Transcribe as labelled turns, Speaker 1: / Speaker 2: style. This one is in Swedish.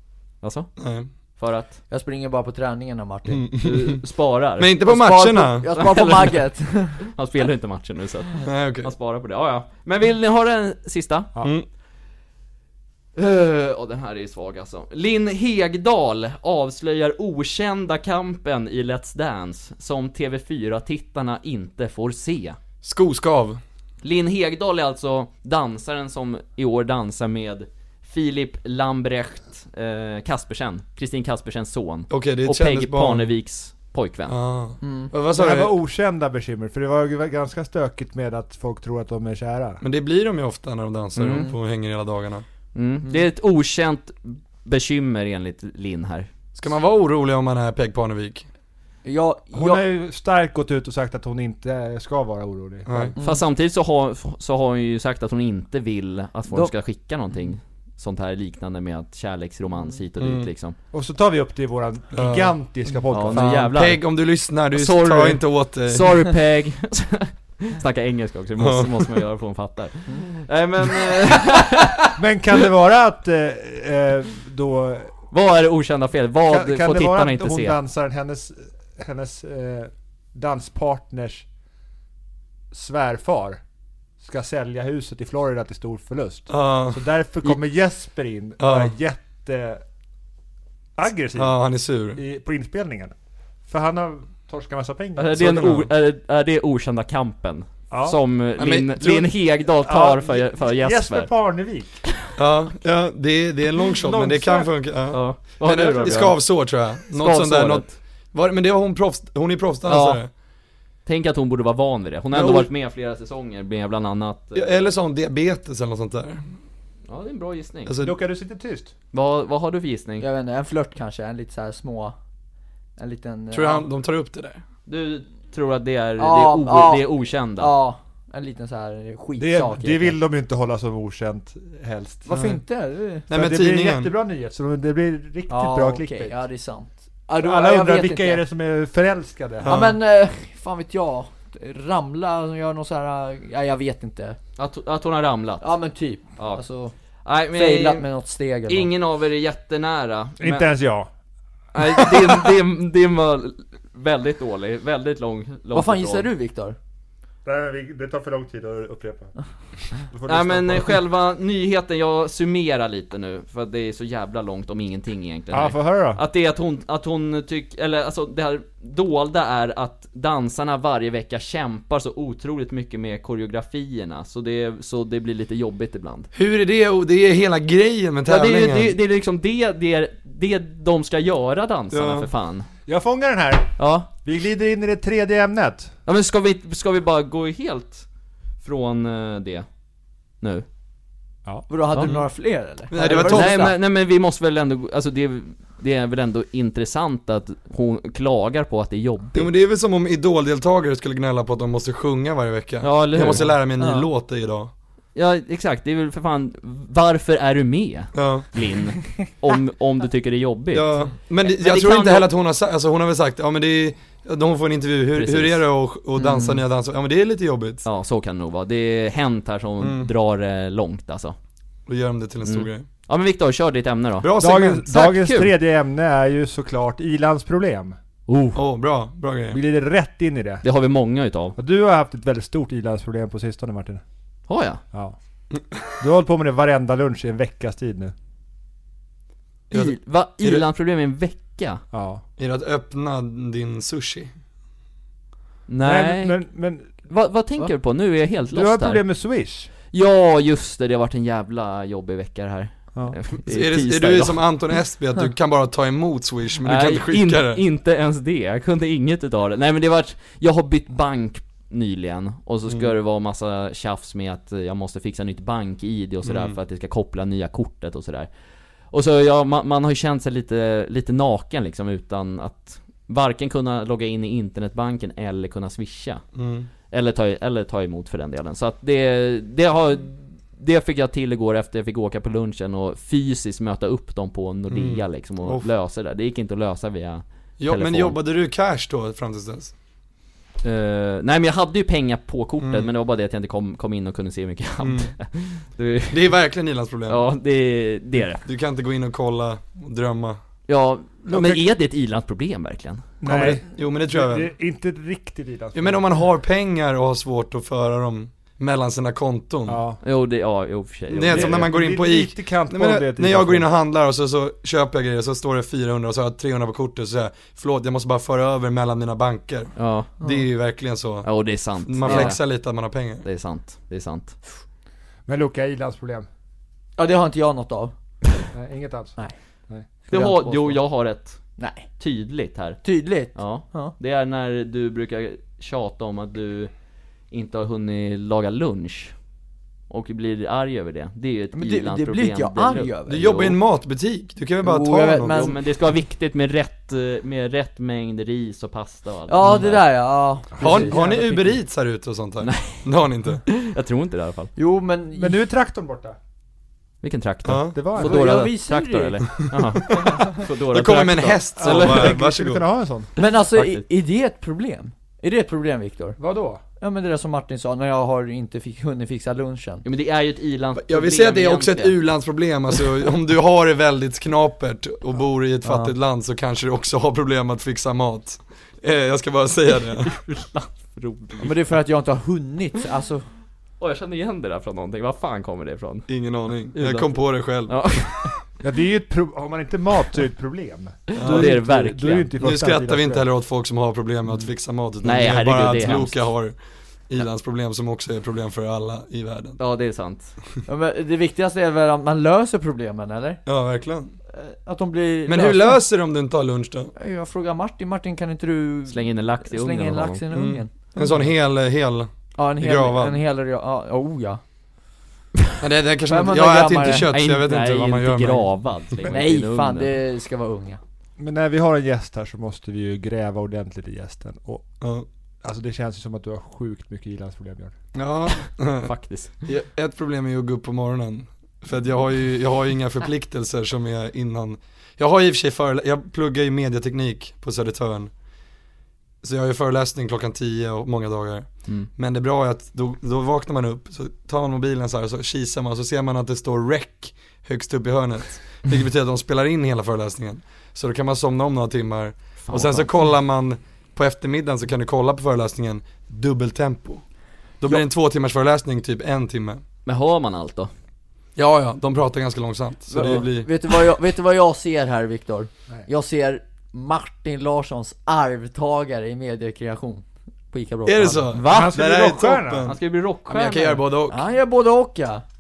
Speaker 1: alltså?
Speaker 2: Nej.
Speaker 1: För att
Speaker 3: Jag springer bara på träningarna Martin
Speaker 2: Mm.
Speaker 1: du sparar.
Speaker 2: Men inte på
Speaker 3: Jag sparar
Speaker 2: matcherna.
Speaker 3: På, jag sparar på magget
Speaker 1: Han spelar ju inte matchen nu så att
Speaker 2: Nej okej.
Speaker 1: han sparar på det. Ja, ja. Men vill ni ha den sista?
Speaker 4: Ja.
Speaker 2: Mm.
Speaker 1: Eh, Och den här är ju svag alltså. Linn Hegdal avslöjar okända kampen i Let's Dance som TV4-tittarna inte får se.
Speaker 2: Skoskav.
Speaker 1: Linn Hegdahl är alltså dansaren som i år dansar med Filip Lambrecht eh, Kaspersen, Kristin Kaspersens son.
Speaker 2: Okej, det är
Speaker 1: och
Speaker 2: ett
Speaker 1: Peg
Speaker 2: kändisbarn.
Speaker 1: Parneviks pojkvän.
Speaker 2: Ah.
Speaker 1: Mm.
Speaker 2: Vad, vad
Speaker 4: Det
Speaker 2: sa
Speaker 4: här var
Speaker 2: du?
Speaker 4: okända bekymmer, för det var ju ganska stökigt med att folk tror att de är kära.
Speaker 2: Men det blir de ju ofta när de dansar och på och hänger hela dagarna.
Speaker 1: Mm. Det är ett okänt bekymmer enligt Linn här.
Speaker 2: Ska man vara orolig om man är Peg Parnevik?
Speaker 3: jag,
Speaker 4: Hon
Speaker 3: jag,
Speaker 4: har ju starkt gått ut och sagt att hon inte ska vara orolig.
Speaker 2: Nej.
Speaker 1: Fast samtidigt så har, så har hon ju sagt att hon inte vill att folk
Speaker 3: Då-
Speaker 1: ska skicka någonting sånt här liknande med att kärleksromans hit och dit
Speaker 2: Mm.
Speaker 1: liksom.
Speaker 4: Och så tar vi upp det i våran gigantiska
Speaker 1: Ja,
Speaker 4: podcast.
Speaker 1: nu jävlar.
Speaker 2: Peg, om du lyssnar, du
Speaker 1: Sorry.
Speaker 2: tar inte åt dig.
Speaker 1: Sorry Peg. Snacka engelska också, det måste, måste man göra för hon fattar.
Speaker 2: Mm.
Speaker 1: Nej men, eh,
Speaker 4: Men kan det vara att eh, eh, då...
Speaker 1: vad är det okända fel? Vad
Speaker 4: Kan, kan
Speaker 1: får
Speaker 4: det vara
Speaker 1: tittarna
Speaker 4: att
Speaker 1: inte
Speaker 4: hon
Speaker 1: se?
Speaker 4: dansar hennes, hennes eh, danspartners svärfar ska sälja huset i Florida till stor förlust?
Speaker 2: Ja,
Speaker 4: Så därför kommer Jesper in och
Speaker 2: Ja.
Speaker 4: är jätteaggressiv
Speaker 2: ja, han är sur.
Speaker 4: i, på inspelningen. För han har torskat massa pengar.
Speaker 1: Är det, en o, är, är det okända kampen?
Speaker 4: Ja.
Speaker 1: Som eh,
Speaker 2: men
Speaker 1: Linn
Speaker 2: tror-
Speaker 1: Linn Hegdahl tar
Speaker 4: Ja,
Speaker 1: för, för
Speaker 4: Jesper,
Speaker 1: Jesper?
Speaker 4: Parnevik.
Speaker 2: Ja, ja det, är, det är en long shot, men det kan funka. Ja.
Speaker 1: Ja. Vad har
Speaker 2: Men,
Speaker 1: du då
Speaker 2: eh,
Speaker 1: Björn?
Speaker 2: skavsår tror jag. Något sånt där,
Speaker 1: Skavsåret.
Speaker 2: något, var, men det var hon proffs, hon är proffsdansare.
Speaker 1: Tänk att hon borde vara van vid det. Hon har
Speaker 2: Men
Speaker 1: ändå
Speaker 2: hon-
Speaker 1: varit med flera säsonger med bland annat... eh,
Speaker 2: Ja. Eller så har hon diabetes eller något sånt där.
Speaker 1: Ja, det är en bra gissning.
Speaker 2: Alltså,
Speaker 4: Luka, du sitter tyst.
Speaker 1: Vad, vad har du för gissning?
Speaker 3: jag vet inte, en flört kanske, en lite så här små En liten eh,
Speaker 2: tror du
Speaker 3: ja.
Speaker 2: han, de tar upp det där?
Speaker 1: Du tror att det är, det, är
Speaker 3: Ja,
Speaker 1: o,
Speaker 3: ja.
Speaker 1: det är okända?
Speaker 3: Ja, En liten så här
Speaker 4: Det,
Speaker 3: skitsak
Speaker 4: det vill de ju inte hålla som okänt helst.
Speaker 3: Varför inte? Det är- typ
Speaker 2: Nej
Speaker 4: För
Speaker 2: men
Speaker 4: det blir en
Speaker 2: tidningen.
Speaker 4: jättebra nyhet, så de- det blir riktigt
Speaker 3: Ja,
Speaker 4: bra
Speaker 3: okej.
Speaker 4: clickbait.
Speaker 3: Ja det är sant ja, då- ja,
Speaker 4: Alla
Speaker 3: jag
Speaker 4: undrar
Speaker 3: vet
Speaker 4: vilka
Speaker 3: inte.
Speaker 4: är det som är förälskade?
Speaker 3: Ja, men, eh, fan vet jag Ramla, gör någon så här, eh, ja jag vet inte
Speaker 1: Att, att hon har ramlat?
Speaker 3: Ja men typ,
Speaker 1: Ja.
Speaker 3: alltså
Speaker 1: Nej
Speaker 3: Failat
Speaker 1: men,
Speaker 3: med något steg eller
Speaker 1: ingen av er är jättenära.
Speaker 4: Inte ens jag.
Speaker 1: Men, nej, din, din, din var väldigt dålig, väldigt lång, långt
Speaker 3: något. Vad fan
Speaker 1: ifrån.
Speaker 3: gissar du Viktor?
Speaker 4: Det tar för lång tid att upprepa.
Speaker 1: Nej men eh, själva nyheten, jag summerar lite nu, för att det är så jävla långt om ingenting egentligen
Speaker 4: Ja,
Speaker 1: här.
Speaker 4: får höra då.
Speaker 1: Att det är att hon, att hon tycker, eller alltså det här dolda är att dansarna varje vecka kämpar så otroligt mycket med koreografierna, så det, så det blir lite jobbigt ibland.
Speaker 2: Hur är det? Och det är hela grejen med
Speaker 1: Ja, det, är, ju-
Speaker 2: tävlingen.
Speaker 1: det, är- det är liksom det, det, är, det de ska göra dansarna
Speaker 2: Ja.
Speaker 1: för fan.
Speaker 4: Jag fångar den här.
Speaker 1: Ja.
Speaker 4: Vi glider in i det tredje ämnet.
Speaker 1: Ja men ska vi, ska vi bara gå helt från eh, det? Nu?
Speaker 3: Vadå, hade
Speaker 1: Ja.
Speaker 3: du några fler eller?
Speaker 2: Nej, det var
Speaker 3: det
Speaker 2: Tosta.
Speaker 1: Nej men, nej men vi måste väl ändå, alltså det, det är väl ändå intressant att hon klagar på att det är jobbigt?
Speaker 2: Jo men det är väl som om idoldeltagare skulle gnälla på att de måste sjunga varje vecka.
Speaker 1: Ja, eller hur?
Speaker 2: jag måste lära mig en ny
Speaker 3: Ja.
Speaker 2: låt idag.
Speaker 1: Ja exakt, det är väl för fan, varför är du med?
Speaker 2: Ja,
Speaker 1: Linn? Om, om du tycker det är jobbigt?
Speaker 2: ja. Men det, jag
Speaker 1: det
Speaker 2: tror
Speaker 1: kan
Speaker 2: inte
Speaker 1: ju-
Speaker 2: heller att hon har sagt, alltså hon har väl sagt, ja men det är, hon får en intervju, hur,
Speaker 1: Precis.
Speaker 2: hur är det att och dansa
Speaker 3: Mm.
Speaker 2: nya danser? Ja men det är lite jobbigt.
Speaker 1: Ja, så kan det nog vara. Det är hänt här som
Speaker 2: Mm.
Speaker 1: drar eh, långt alltså.
Speaker 2: Då gör de det till en stor
Speaker 1: Mm.
Speaker 2: grej.
Speaker 1: Ja men Viktor, kör ditt ämne då.
Speaker 2: Bra segment!
Speaker 4: Dagens,
Speaker 1: Tack,
Speaker 4: dagens
Speaker 1: kul.
Speaker 4: tredje ämne är ju såklart i-landsproblem.
Speaker 2: Åh, bra, bra
Speaker 4: Vi
Speaker 2: grej.
Speaker 4: glider rätt in i det.
Speaker 1: Det har vi många utav.
Speaker 4: Och du har haft ett väldigt stort i-landsproblem på sistone Martin.
Speaker 1: Har jag?
Speaker 4: Ja. Du har hållit på med det varenda lunch i en veckas tid nu.
Speaker 2: Jag-
Speaker 1: I, va?
Speaker 2: är det-
Speaker 1: Ilandsproblem i en vecka?
Speaker 4: Ja.
Speaker 2: Är det att öppna din sushi?
Speaker 1: Nej.
Speaker 4: Men, men, men
Speaker 1: Va, vad tänker
Speaker 3: Va?
Speaker 1: du på? Nu är jag helt
Speaker 4: du har
Speaker 1: lost här.
Speaker 4: problem med Swish.
Speaker 1: Ja, just det. Det har varit en jävla jobbig vecka det här.
Speaker 4: Ja.
Speaker 2: Är, det, är du som Anton Esby, att du kan bara ta emot swish men du kan inte skicka
Speaker 1: in,
Speaker 2: det?
Speaker 1: inte ens det. Jag kunde inget utav det. Nej men det var jag har bytt bank nyligen och så ska
Speaker 2: Mm.
Speaker 1: det vara massa tjafs med att eh, jag måste fixa nytt bank-id och sådär
Speaker 2: Mm.
Speaker 1: för att det ska koppla nya kortet och sådär. Och så, ja, man, man har ju känt sig lite, lite naken liksom utan att varken kunna logga in i internetbanken eller kunna swisha.
Speaker 2: Mm.
Speaker 1: Eller ta, eller ta emot för den delen. Så att det, det har... Det fick jag till igår efter jag fick åka på lunchen och fysiskt möta upp dem på Nordea
Speaker 2: Mm.
Speaker 1: liksom och
Speaker 2: Uff.
Speaker 1: lösa det. Det gick inte att lösa via...
Speaker 2: Jo, men
Speaker 1: Telefon.
Speaker 2: jobbade du cash då fram tills dess?
Speaker 1: eh, nej men jag hade ju pengar på kortet
Speaker 2: Mm.
Speaker 1: men det var bara det att jag inte kom, kom in och kunde se hur mycket jag hade.
Speaker 2: Mm.
Speaker 1: Det,
Speaker 2: Det är verkligen Ilans problem.
Speaker 1: ja, det, det är det.
Speaker 2: Du kan inte gå in och kolla och drömma.
Speaker 1: Ja, men är det ett ilandsproblem verkligen?
Speaker 2: Ja, men
Speaker 4: Nej,
Speaker 2: det- Jo men det tror jag
Speaker 4: det,
Speaker 2: väl.
Speaker 4: det är inte ett riktigt i-landsproblem.
Speaker 2: Ja, men om man har pengar och har svårt att föra dem mellan sina konton.
Speaker 4: Ja.
Speaker 1: Jo, det, ja, jo, för sig. Jo,
Speaker 2: Det är
Speaker 1: det-
Speaker 2: som när man går in på
Speaker 4: Det är
Speaker 2: Ica.
Speaker 4: lite kant
Speaker 2: Nej,
Speaker 4: på om
Speaker 2: men
Speaker 4: det typ är
Speaker 2: när,
Speaker 4: ett
Speaker 2: när jag går in
Speaker 4: i-landsproblem.
Speaker 2: och handlar och så, så köper jag grejer och så står det 400 och så har jag 300 på kortet och så säger jag, förlåt jag måste bara föra över mellan mina banker.
Speaker 1: Ja,
Speaker 2: Det är ju verkligen så.
Speaker 1: jo det är sant.
Speaker 2: Man
Speaker 1: Ja,
Speaker 2: flexar lite att man har pengar.
Speaker 1: Det är sant, det är sant.
Speaker 4: Men Luca, i-landsproblem.
Speaker 3: Ja det har inte jag något av
Speaker 4: Nej, Eh, inget alls.
Speaker 1: Det
Speaker 3: Skulle jag
Speaker 1: har,
Speaker 3: inte
Speaker 1: jo,
Speaker 3: påstå.
Speaker 1: jag har ett
Speaker 3: Nej,
Speaker 1: tydligt här.
Speaker 3: tydligt
Speaker 1: Ja.
Speaker 3: Ja.
Speaker 1: Det är när du brukar tjata om att du inte har hunnit laga lunch och blir arg över det. Det är ju ett
Speaker 3: Men det, det
Speaker 1: i-landsproblem
Speaker 3: blir inte jag arg över Alltså-
Speaker 2: Du jobbar i en
Speaker 1: Jo.
Speaker 2: matbutik, du kan väl bara
Speaker 3: Jo,
Speaker 2: ta
Speaker 3: jag vet,
Speaker 2: något.
Speaker 3: men-
Speaker 1: Jo, men det ska vara viktigt med rätt, eh, med rätt mängd ris och pasta och allt
Speaker 3: Ja
Speaker 1: sånt
Speaker 3: det där ja, ja.
Speaker 2: Har,
Speaker 3: precis.
Speaker 2: har ni Uber Eats här ute och sånt här? Nej. Det har ni inte?
Speaker 1: Jag tror inte det i alla fall.
Speaker 3: Jo men,
Speaker 4: Men nu är traktorn borta.
Speaker 1: Vilken traktor?
Speaker 2: Ja.
Speaker 4: Det var en.
Speaker 3: Vadå?
Speaker 1: Foodora
Speaker 3: Jag visar ju
Speaker 1: traktor
Speaker 3: det.
Speaker 1: eller? Jaha. Foodora
Speaker 2: Då kommer med en
Speaker 1: traktor.
Speaker 2: häst så
Speaker 1: Eller-
Speaker 2: bara,
Speaker 4: Vi skulle
Speaker 2: varsågod.
Speaker 4: kunna ha en sån.
Speaker 3: men alltså är,
Speaker 1: Faktiskt.
Speaker 3: är det ett problem? Är det ett problem Viktor?
Speaker 4: Vadå?
Speaker 3: Ja men det där som Martin sa, när jag har inte fick, hunnit fixa lunchen
Speaker 1: Jo men det är ju ett ilandsproblem
Speaker 2: Jag vill säga att det är också ett
Speaker 1: egentligen.
Speaker 2: u-landsproblem, alltså om du har det väldigt knapert och bor i ett fattigt land så kanske du också har problem att fixa mat. Eh, jag ska bara säga det.
Speaker 1: Roligt.
Speaker 3: Men det är för att jag inte har hunnit, alltså
Speaker 1: Åh jag känner igen det där från någonting, var fan kommer det ifrån?
Speaker 2: Ingen aning. Jag
Speaker 1: U-lands-
Speaker 2: kom på det själv.
Speaker 1: Ja,
Speaker 4: Ja, det är ju ett pro- har man inte mat så är det ett problem.
Speaker 1: då är det verkligen.
Speaker 4: Då är det inte i
Speaker 2: Nu
Speaker 4: första hand
Speaker 2: skrattar vi inte
Speaker 4: i-landsproblem.
Speaker 2: heller åt folk som har problem med att fixa mat, utan
Speaker 1: Nej,
Speaker 2: det är
Speaker 1: herregud,
Speaker 2: bara
Speaker 1: det är
Speaker 2: att
Speaker 1: hemskt.
Speaker 2: Loka har i-landsproblem som också är problem för alla i världen.
Speaker 1: ja det är sant.
Speaker 3: ja, men det viktigaste är väl att man löser problemen eller?
Speaker 2: Ja, verkligen.
Speaker 3: Att de blir
Speaker 2: Men hur
Speaker 3: lösta.
Speaker 2: löser du om du inte har lunch då?
Speaker 3: Jag frågar Martin, Martin kan inte du
Speaker 1: Släng in en lax i ugnen
Speaker 3: slänga in
Speaker 1: och ha
Speaker 3: laxen i
Speaker 2: Mm.
Speaker 3: ugnen?
Speaker 2: En sån hel, hel,
Speaker 3: Ja en
Speaker 2: I
Speaker 3: hel,
Speaker 2: gravan.
Speaker 3: en hel, ja, oh ja
Speaker 2: Nej, det, det kanske man, inte-
Speaker 3: 500
Speaker 2: jag äter
Speaker 3: grammare.
Speaker 2: inte kött så jag vet inte vad man gör
Speaker 1: inte
Speaker 2: med
Speaker 1: gravad. släng in i
Speaker 3: Nej fan,
Speaker 1: ugnen.
Speaker 3: det ska vara unga
Speaker 4: Men när vi har en gäst här så måste vi ju gräva ordentligt i gästen. Och
Speaker 2: ja.
Speaker 4: Alltså det känns ju som att du har sjukt mycket i-landsproblem Björn.
Speaker 2: Ja,
Speaker 1: faktiskt.
Speaker 2: Ja, ett problem är ju att gå upp på morgonen. För att jag har ju, jag har ju inga förpliktelser som är innan. Jag har i och för sig förelä- jag pluggar ju mediateknik på Södertörn. Så jag har ju föreläsning klockan 10 och många dagar.
Speaker 1: Mm.
Speaker 2: Men det bra är att då, då vaknar man upp, så tar man mobilen så här och så kisar man och så ser man att det står rec högst upp i hörnet. Vilket betyder att de spelar in hela föreläsningen. Så då kan man somna om några timmar.
Speaker 1: Fan,
Speaker 2: Och sen så
Speaker 1: vad
Speaker 2: kollar man på eftermiddagen så kan du kolla på föreläsningen dubbeltempo. Då blir det en två timmars föreläsning, typ en timme.
Speaker 1: Men hör man allt då?
Speaker 2: Ja, ja, de pratar ganska långsamt. Så det
Speaker 3: Ja.
Speaker 2: blir...
Speaker 3: vet, du vad jag, vet du vad jag ser här Viktor?
Speaker 4: Nej.
Speaker 3: Jag ser Martin Larssons arvtagare i mediekreation på ICA Brottsvallen.
Speaker 2: Är det så?
Speaker 4: Va? Han
Speaker 2: Det
Speaker 4: skulle
Speaker 2: där
Speaker 4: bli
Speaker 2: är
Speaker 4: rockstjärna.
Speaker 1: Han
Speaker 2: toppen.
Speaker 1: ska ju bli
Speaker 2: Ja, men
Speaker 1: rockstjärna.
Speaker 2: jag kan göra både och.
Speaker 3: Han gör både och ja.